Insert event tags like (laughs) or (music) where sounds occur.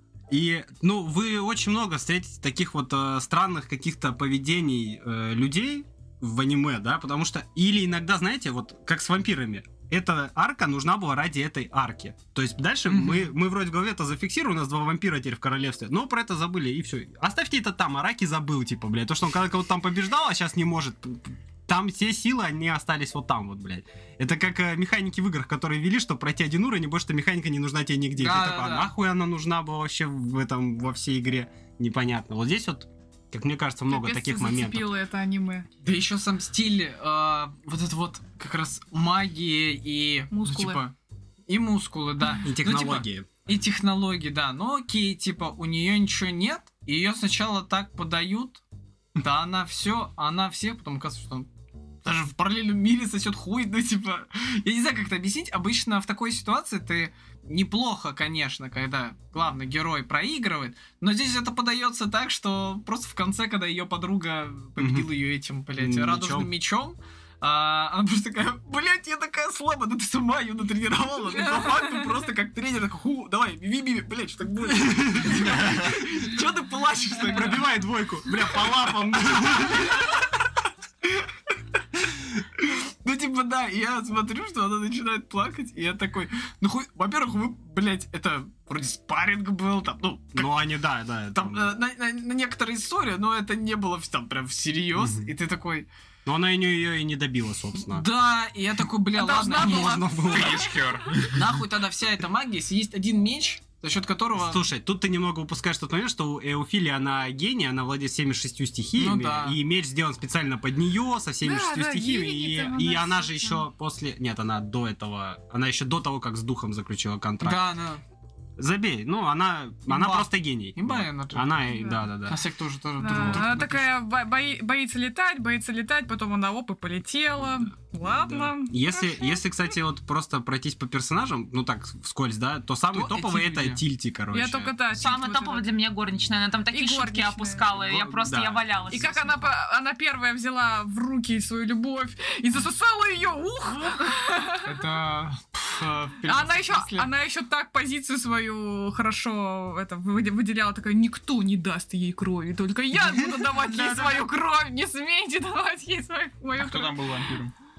И, ну, вы очень много встретите таких вот э, странных каких-то поведений э, людей в аниме, да, потому что... Или иногда, знаете, вот как с вампирами. Эта арка нужна была ради этой арки. То есть дальше Мгм. мы, мы вроде в голове это зафиксируем, у нас два вампира теперь в королевстве, но про это забыли, и все. Оставьте это там, Араки забыл, типа, блядь. То, что он когда кого-то там побеждал, а сейчас не может. Там все силы, они остались вот там вот, блядь. Это как э, механики в играх, которые вели, что пройти один уровень, и больше эта механика не нужна тебе нигде. И ты Да, да, такой, а да. нахуй она нужна была вообще в этом, во всей игре? Непонятно. Вот здесь вот, как мне кажется, много Капец, таких ты моментов. зацепила это аниме. Да еще сам стиль, э, вот это вот как раз магии и... ну, Мускулы. типа, и мускулы, да. И Ну, типа, технологии. и технологии, да. Но окей, типа, у нее ничего нет, и ее сначала так подают, да она все, она всех, потом оказывается, что он даже в параллельном мире сосет хуй, ну, типа, я не знаю, как это объяснить. Обычно в такой ситуации ты неплохо, конечно, когда главный герой проигрывает, но здесь это подается так, что просто в конце, когда ее подруга победила ее этим, блядь, Мечом. радужным мечом, а, она просто такая, блядь, я такая слабая, да ты сама ее натренировала. Ты по факту просто как тренер, такой, ху, давай, виби, блядь, что так будет. (laughs) Че ты плачешь? так, блядь?» Пробивай двойку. Бля, по лапам. Ну, типа, да, и я смотрю, что она начинает плакать, и я такой, ну, хуй, во-первых, вы, блядь, это вроде спарринг был, там, ну, как Ну, они, да, да. там там. э, на, на- на некоторые истории, но это не было вс- там прям всерьез, Мгм. и ты такой, Но она и не- ее и не добила, собственно. да, и я такой, бля, А ладно, должна нет, была. Можно было. Фишкер. нахуй тогда вся эта магия, если есть один меч, за счет которого... Слушай, тут ты немного упускаешь тот момент, что у Эуфили она гений, она владеет всеми шестью стихиями, Ну да. и меч сделан специально под нее со всеми Да, шестью да, стихиями, гений там и, и она она всё, же да. еще после, нет, она до этого, она еще до того, как с духом заключила контракт, Да, да. забей. Ну, она, она Имба. просто гений. Имба, она же- Она, и- Да. да, да, А да. все, кто же тоже друг Да, друга Она написал. такая бо- бои- боится летать, боится летать, потом она оп и полетела. Ладно. Если, хорошо. если, кстати, вот просто пройтись по персонажам, ну так вскользь, да, то самый Кто топовый эти это люди? Тильти, короче. Я только да. Самая чуть вот топовая это. для меня горничная. Она там такие шутки горничная. опускала. и Я Гор- просто, да. я валялась. И как она, по- она первая взяла в руки свою любовь и засосала ее, ух! Это... пф, э, в А переносном она еще, смысле. она еще так позицию свою хорошо это, выде- выделяла, такая, никто не даст ей крови, только я буду давать ей свою кровь, не смейте давать ей свою мою А кто кровь. там был вампиром?